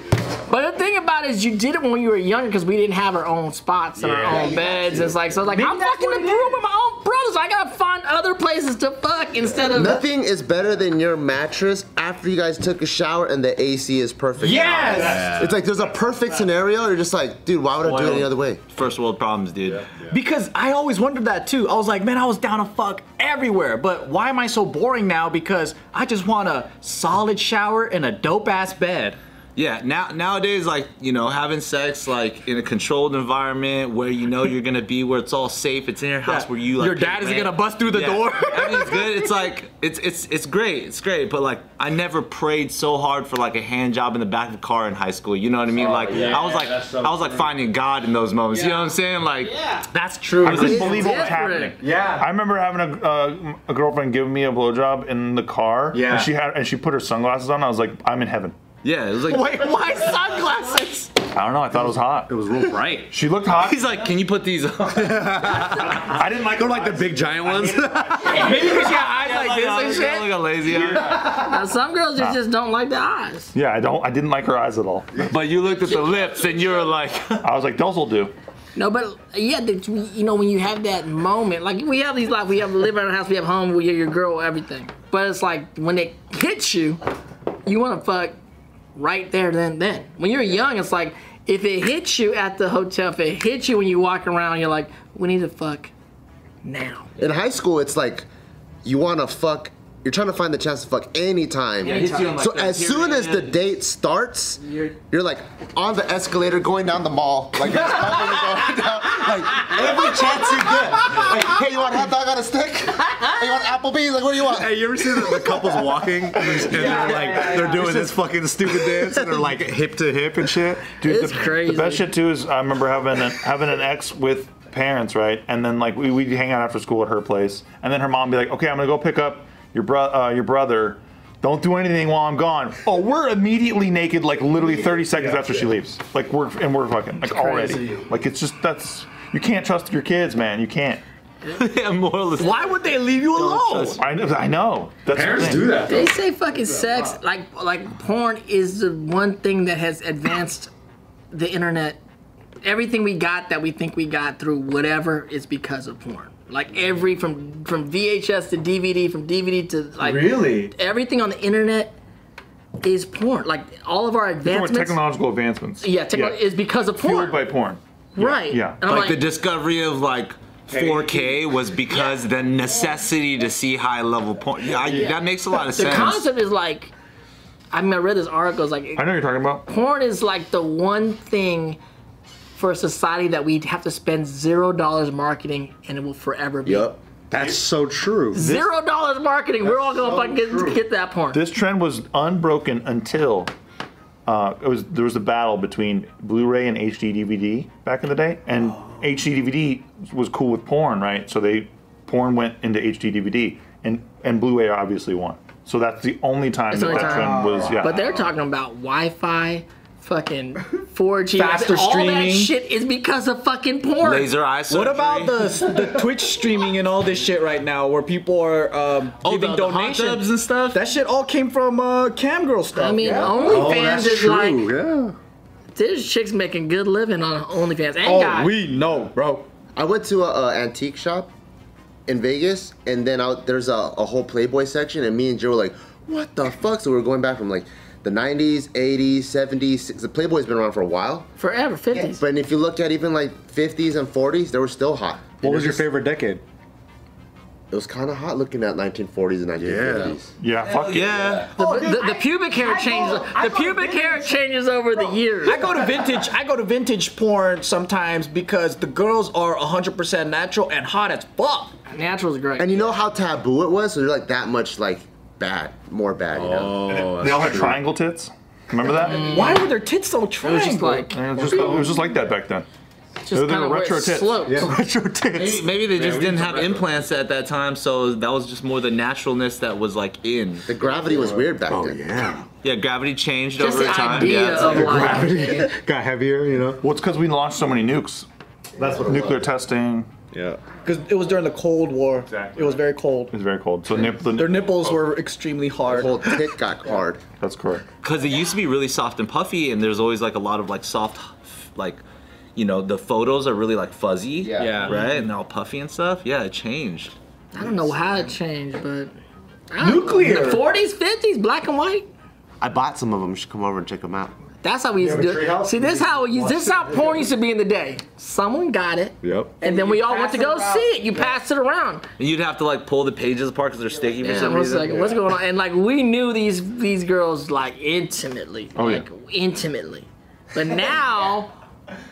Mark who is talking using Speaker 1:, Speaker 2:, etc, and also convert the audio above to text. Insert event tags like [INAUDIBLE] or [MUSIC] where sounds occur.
Speaker 1: But the thing about it is, you did it when you were younger because we didn't have our own spots and our own beds. It's like so, it's like I'm fucking in the room with my own brothers. I gotta find other places to fuck instead of.
Speaker 2: Nothing is better than your mattress after you guys took a shower and the AC is perfect.
Speaker 3: Yes!
Speaker 2: It's like there's a perfect scenario, you're just like, dude, why would I do it any other way?
Speaker 4: First world problems, dude.
Speaker 3: Because I always wondered that too. I was like, man, I was down to fuck everywhere, but why am I so boring now? Because I just want a solid shower and a dope ass bed.
Speaker 4: Yeah, now nowadays, like you know, having sex like in a controlled environment where you know you're gonna be, where it's all safe. It's in your house,
Speaker 3: Yeah.
Speaker 4: where you like
Speaker 3: Your dad
Speaker 4: pay
Speaker 3: isn't
Speaker 4: rent.
Speaker 3: gonna bust through the door.
Speaker 4: Everything's good. It's like it's it's it's great. It's great. But like I never prayed so hard for like a hand job in the back of the car in high school. You know what I mean? Like I was like I was like finding God in those moments. You know what I'm saying? Like
Speaker 3: That's true.
Speaker 5: I couldn't
Speaker 1: It's
Speaker 5: believe what was
Speaker 1: different.
Speaker 5: happening. Yeah. I remember having a, uh, a girlfriend give me a blowjob in the car.
Speaker 6: Yeah.
Speaker 5: And she had and she put her sunglasses on. I was like, I'm in heaven.
Speaker 4: yeah, it was like
Speaker 3: Wait, why sunglasses?
Speaker 5: I don't know. I thought it was hot.
Speaker 7: It was real bright.
Speaker 5: She looked hot.
Speaker 4: he's [LAUGHS] like, can you put these on?
Speaker 5: I didn't like
Speaker 7: They're like the big giant ones.
Speaker 3: Maybe we should have eyes like
Speaker 4: Like, oh,
Speaker 3: this and
Speaker 4: like
Speaker 3: shit.
Speaker 4: a lazy eye.
Speaker 1: Now, some girls just, just don't like the eyes.
Speaker 5: Yeah, I don't. I didn't like her eyes at all.
Speaker 4: But you looked at the lips and you were like,
Speaker 5: I was like, those will do.
Speaker 1: No, but yeah, that you you know when you have that moment, like we have these life, we have live in our house, we have home, we have your girl, everything. But it's like when it hits you, you want to fuck right there then then. When you're young, it's like if it hits you at the hotel, if it hits you when you walk around, you're like, we need to fuck now.
Speaker 2: In high school, it's like you wanna fuck, you're trying to find the chance to fuck anytime. so as soon as the date starts, you're, like on the escalator going down the mall, like, you're just going down, like every chance you get. Like, hey, you want a hot dog on a stick? Hey, you want Applebee's? Like, what do you want?
Speaker 7: Hey, you ever see the, the [LAUGHS] couples walking and, they're- and they're like they're doing this fucking stupid dance and they're like hip to hip and shit?
Speaker 5: Dude,
Speaker 1: It's
Speaker 5: the,
Speaker 1: crazy.
Speaker 5: The best shit too is I remember having an, having an ex with parents, right? And then like we would hang out after school at her place, and then her mom would be like, "Okay, I'm gonna go pick up your bro uh, your brother. Don't do anything while I'm gone." Oh, we're immediately naked, like literally 30 seconds after she leaves. Like we're and we're fucking like already. Like it's just that's you can't trust your kids, man. You can't.
Speaker 4: yeah, moral is
Speaker 3: Why would they leave you alone?
Speaker 5: I know. I know. That's the
Speaker 6: Parents
Speaker 5: thing.
Speaker 6: do that.
Speaker 1: They say fucking sex, like like porn, is the one thing that has advanced the internet. Everything we got that we think we got through whatever is because of porn. Like every from from VHS to DVD, from DVD to like
Speaker 7: Really?
Speaker 1: everything on the internet is porn. Like all of our
Speaker 5: More
Speaker 1: advancements,
Speaker 5: technological advancements.
Speaker 1: yeah, techno- is because of porn,
Speaker 5: fueled by porn.
Speaker 1: right?
Speaker 5: yeah.
Speaker 1: And I'm
Speaker 4: Like the discovery of like 4K was because the necessity to see high level porn. Yeah, I- that makes a lot of
Speaker 1: the
Speaker 4: sense.
Speaker 1: concept is like, I mean, I read this article. It's like
Speaker 5: I know what you're talking about.
Speaker 1: porn is like the one thing for a society that we have to spend zero dollars marketing, and it will forever be
Speaker 7: Yep. That's so true.
Speaker 1: zero dollars marketing. We're all gonna fucking get, get that porn.
Speaker 5: This trend was unbroken until uh, it was there was a battle between Blu-ray and HD DVD back in the day, and HD DVD was cool with porn, right? So they porn went into HD DVD, and and Blu-ray obviously won. So that's the only time
Speaker 1: It's
Speaker 5: that,
Speaker 1: the only
Speaker 5: that
Speaker 1: time.
Speaker 5: trend was yeah.
Speaker 1: But they're talking about Wi-Fi, fucking 4G,
Speaker 3: Faster
Speaker 1: all
Speaker 3: streaming.
Speaker 1: that shit is because of fucking porn.
Speaker 4: Laser eye surgery.
Speaker 3: What about the the Twitch streaming and all this shit right now, where people are um,
Speaker 4: oh, the,
Speaker 3: giving
Speaker 4: the hot tubs
Speaker 3: donations?
Speaker 4: and stuff?
Speaker 3: That shit all came from uh, cam girl stuff.
Speaker 1: I mean,
Speaker 7: Oh,
Speaker 1: OnlyFans
Speaker 7: that's
Speaker 1: is like
Speaker 7: true. Yeah.
Speaker 1: there's chicks making good living on OnlyFans and
Speaker 7: Oh,
Speaker 1: guys.
Speaker 7: we know, bro.
Speaker 2: I went to a, a antique shop in Vegas, and then out there's a, a whole Playboy section, and me and Joe were like, "What the fuck?" So we were going back from like the 90s, 80s, 70s. The Playboy's been around for a while,
Speaker 1: forever 50s.
Speaker 2: but if you looked at even like 50s and 40s, they were still hot.
Speaker 7: What was your favorite decade?
Speaker 2: It was kind of hot looking at 1940s and 1950s.
Speaker 5: yeah, fuck yeah.
Speaker 4: yeah.
Speaker 7: Oh,
Speaker 1: the, the- the pubic hair changes. the pubic hair changes over the years.
Speaker 3: I go to vintage. I go to vintage porn sometimes because the girls are 100% natural and hot as fuck.
Speaker 1: Natural's great.
Speaker 2: And you know how taboo it was, so they're like that much like bad, more bad, you know.
Speaker 7: Oh, [LAUGHS]
Speaker 5: They all had triangle tits. Remember that?
Speaker 1: Mm.
Speaker 3: Why were their tits so
Speaker 1: it
Speaker 3: triangle?
Speaker 1: was just like
Speaker 5: And It was, just, it was just like that back then. [LAUGHS]
Speaker 1: just
Speaker 5: They're the
Speaker 1: kind of
Speaker 5: retro tits.
Speaker 1: slope.
Speaker 5: Retro tits.
Speaker 4: Maybe, maybe they just didn't have implants at that time, so that was just more the naturalness that was like in.
Speaker 2: The gravity was weird back then.
Speaker 7: Oh, yeah.
Speaker 4: Yeah, gravity changed
Speaker 1: Just
Speaker 4: over
Speaker 1: the
Speaker 4: time.
Speaker 1: idea
Speaker 4: yeah, it's
Speaker 1: of
Speaker 4: like-
Speaker 7: [LAUGHS]
Speaker 1: like
Speaker 7: Got heavier, you know?
Speaker 5: Well, it's because we launched so many nukes. That's what nuclear testing
Speaker 7: Yeah.
Speaker 3: Because it was during the Cold War.
Speaker 5: Exactly.
Speaker 3: It was very cold.
Speaker 5: is very cold. So nip
Speaker 3: Their
Speaker 5: the,
Speaker 3: nipples
Speaker 4: Oh.
Speaker 3: were extremely hard.
Speaker 2: Whole tit got hard.
Speaker 5: that's correct.
Speaker 4: because it used to be really soft and puffy, and there's always like a lot of like soft, like, you know, the photos are really like fuzzy,
Speaker 2: Yeah. Yeah.
Speaker 4: right, and all puffy and stuff. Yeah, it changed.
Speaker 1: I don't know how it changed, but I don't-
Speaker 3: Nuclear.
Speaker 1: The 40s, 50s, black and white.
Speaker 2: I bought some of them. You should come over and check them out.
Speaker 1: That's how we used to do it. See, this how you, this how porn used to be in the day. Someone got it,
Speaker 7: Yep.
Speaker 1: and then we all went to go see it. You passed it around.
Speaker 4: And you'd have to like pull the pages apart because they're sticky for
Speaker 1: Yeah,
Speaker 4: some
Speaker 1: what's,
Speaker 4: reason.
Speaker 1: like, what's going on? And like we knew these these girls like intimately,
Speaker 5: Oh, yeah.
Speaker 1: like intimately. But now